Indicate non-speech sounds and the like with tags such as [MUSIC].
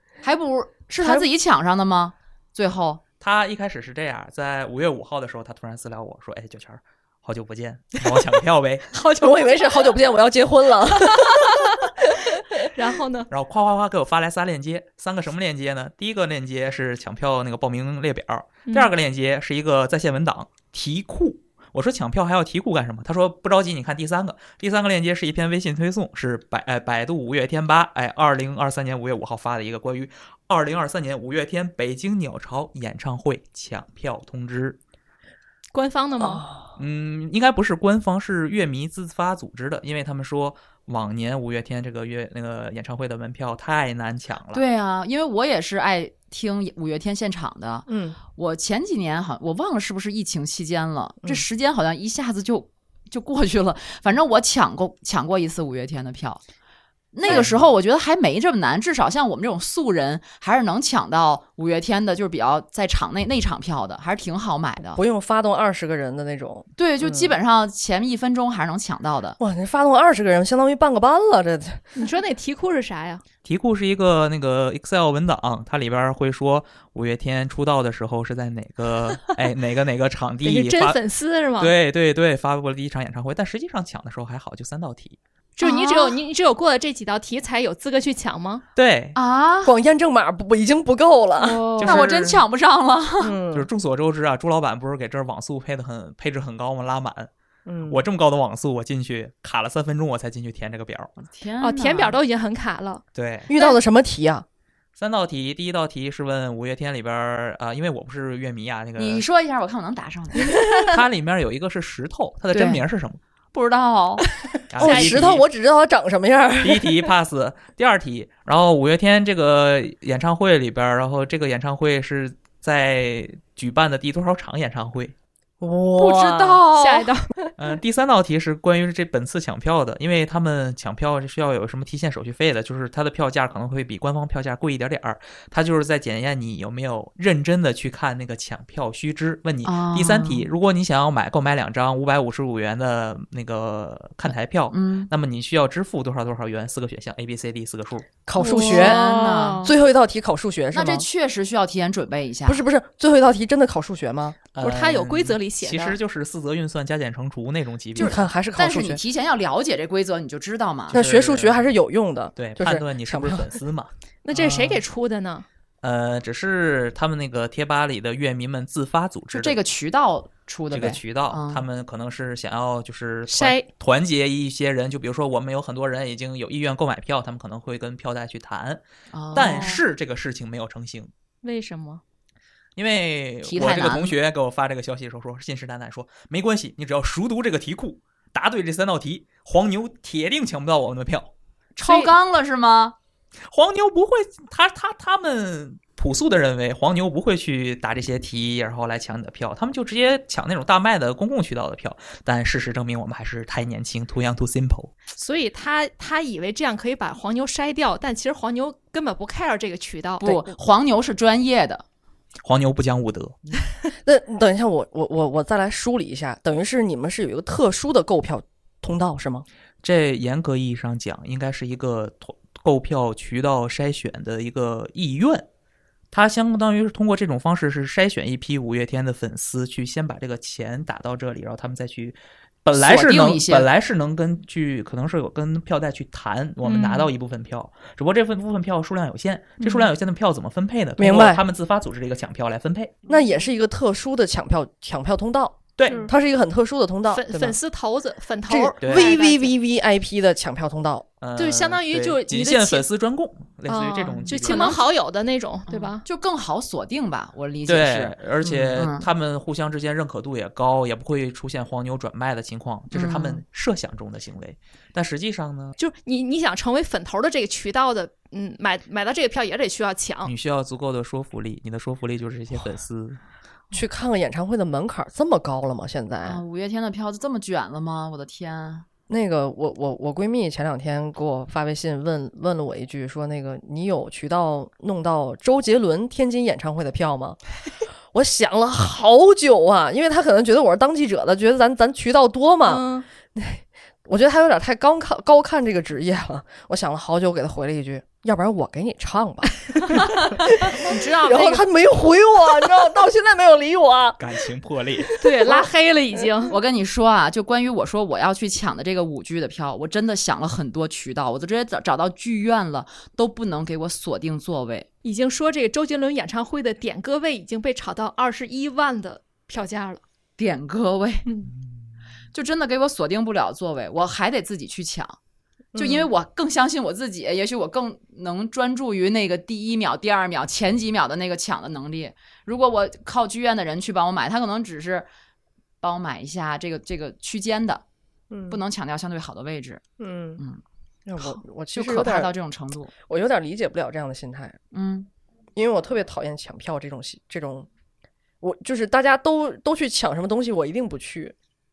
还不如是还他不自己抢上的吗？最后他一开始是这样，在五月五号的时候，他突然私聊我说：“哎，九泉儿，好久不 [LAUGHS] 见，你帮我抢个票呗。好久，我以为是好久不见，我要结婚了，然后呢”？然后夸夸夸给我发来仨链接，三个什么链接呢？第一个链接是抢票那个报名列表，第二个个链接是一个在线文档题库。我说抢票还要题库干什么？他说不着急，你看第三个，第三个链接是一篇微信推送，是百哎百度五月天吧，哎，二零二三年五月五号发的一个关于二零二三年五月天北京鸟巢演唱会抢票通知。官方的吗？嗯，应该不是官方，是乐迷自发组织的，因为他们说往年五月天这个乐那个演唱会的门票太难抢了。，对啊，因为我也是爱听五月天现场的，嗯，我前几年好我忘了是不是疫情期间了，这嗯时间好像一下子就就过去了。反正我抢过抢过一次五月天的票，那个时候我觉得还没这么难，至少像我们这种素人还是能抢到五月天的，就是比较在场内内场票的，还是挺好买的。不用发动二十个人的那种，对，就嗯基本上前一分钟还是能抢到的。哇，你发动二十个人，相当于半个班了，这你说那题库是啥呀？题库是一个那个 Excel 文档，它里边会说五月天出道的时候是在哪个哎哪个哪个场得是地真发。粉丝是吗？，对对对，发布了第一场演唱会，但实际上抢的时候还好，就三道题。就是你只有啊你你只有过了这几道题才有资格去抢吗？对，啊，光验证码不不已经不够 [LAUGHS] 了，哦就是那我真抢不上了。嗯，就是众所周知啊，朱老板不是给这儿网速配的很配置很高吗？拉满，嗯我这么高的网速，我进去卡了三分钟，我才进去填这个表。 [LAUGHS] 天哦，填表都都已经很卡了。对，遇到的什么题啊？三道题，第一道题是问五月天里边儿啊、因为我不是乐迷啊，那个你说一下，我看我能答上去。 [LAUGHS] 它里面有一个是石头，它的真对名是什么？不知道，然后哦，第一石题头，我只知道他长什么样儿，第一题 pass，第二题，然后五月天这个演唱会里边儿，然后这个演唱会是在举办的第多少场演唱会？不不知，道。下一道，嗯、第三道题是关于这本次抢票的，因为他们抢票是要有什么提现手续费的，就是它的票价可能会比官方票价贵一点点儿，它就是在检验你有没有认真的去看那个抢票须知。问你啊第三题，如果你想要买购买两张五百五十五元的那个看台票，嗯，那么你需要支付多少多少元？四个选项 A、B、C、D 四个数。考哦数天学，呐哇最后一道题考数学是那吗？这啊确实需要提前准备一下。不是不是，最后一道题真的考数学吗？不是它有规则里嗯写其的实就是四则运算加减乘除那种级别，你看还是考但是数你学，提前要了解这规则，你就知道嘛。那是学数学还是有用的。对、就是判断你是不是粉丝嘛。那这是谁给出的呢？呃，只是他们那个贴吧里的乐迷们自发组织就的这个渠道出的这个呗。渠道，嗯他们可能是想要就是团筛团结一些人，就比如说我们有很多人已经有意愿购买票，他们可能会跟票代去谈，哦但是这个事情没有成型。为什么？因为题我太这个难同了学给我发这个消息的时候说，信誓旦旦说没关系，你只要熟读这个题库，答对这三道题，黄牛铁定抢不到我们的票。超纲了是吗？黄牛不会，他他他们朴素的认为黄牛不会去打这些题，然后来抢你的票，他们就直接抢那种大卖的公共渠道的票。但事实证明，我们还是太年轻，too young too simple。所以他他以为这样可以把黄牛筛掉，但其实黄牛根本不 care 这个渠道。不，黄牛是专业的，黄牛不讲武德，那等一下，我我我我再来梳理一下，等于是你们是有一个特殊的购票通道是吗？这严格意义上讲，应该是一个投购票渠道筛选的一个意愿。他相当于是通过这种方式是筛选一批五月天的粉丝，去先把这个钱打到这里，然后他们再去。本来是锁定能一，些本来是能根据可能是有跟票代去谈，我们拿嗯到一部分票，只不过这份部分票数量有限，这数量有限的票怎么分配呢？明白通过他们自发组织的一个抢票来分配。那也是一个特殊的抢票抢票通道，对，是它是一个很特殊的通道，嗯粉对吧粉丝头子粉头这个对 V V V V I P 的抢票通道，呃对相当于对就是你的仅限亲粉丝专供，类似于这种啊哦就级别亲朋好友的那种，对吧？嗯就更好锁定吧。我理解对是，，而且嗯他们互相之间认可度也高，也不会出现黄牛转卖的情况，这是他们嗯设想中的行为。但实际上呢，就是你你想成为粉头的这个渠道的，嗯，买买到这个票也得需要哦抢。你需要足够的说服力，你的说服力就是这些粉丝。去看看演唱会的门槛这么高了吗？现在、哦啊，五月天的票子这么卷了吗？我的天，那个我我我闺蜜前两天给我发微信问问了我一句，说那个你有渠道弄到周杰伦天津演唱会的票吗？ [LAUGHS] 我想了好久啊，因为她可能觉得我是当记者的，觉得咱咱渠道多嘛，嗯，我觉得他有点太高看高看这个职业了。我想了好久，给他回了一句：“要不然我给你唱吧。嗯你知”道 [LAUGHS] 然后那个他没回我，你知道，到现在没有理我。 [LAUGHS] [LAUGHS] 感情破裂，对拉黑了已经。 [LAUGHS] 我跟你说啊，就关于我说我要去抢的这个舞剧的票，我真的想了很多渠道，我都直接找找到剧院了，都不能给我锁定座位。已经说这个周杰伦演唱会的点歌位已经被炒到二十一万的票价了。点歌位嗯， [LAUGHS] 就真的给我锁定不了座位，我还得自己去抢。就因为我更相信我自己，也许我更能专注于那个第一秒、第二秒、前几秒的那个抢的能力。如果我靠剧院的人去帮我买，他可能只是帮我买一下这个这个区间的，嗯不能抢掉相对好的位置，嗯嗯那我我其就实有可怕点到这种程度。我有点理解不了这样的心态，嗯，因为我特别讨厌抢票这种心这种。我就是大家都都去抢什么东西，我一定不去。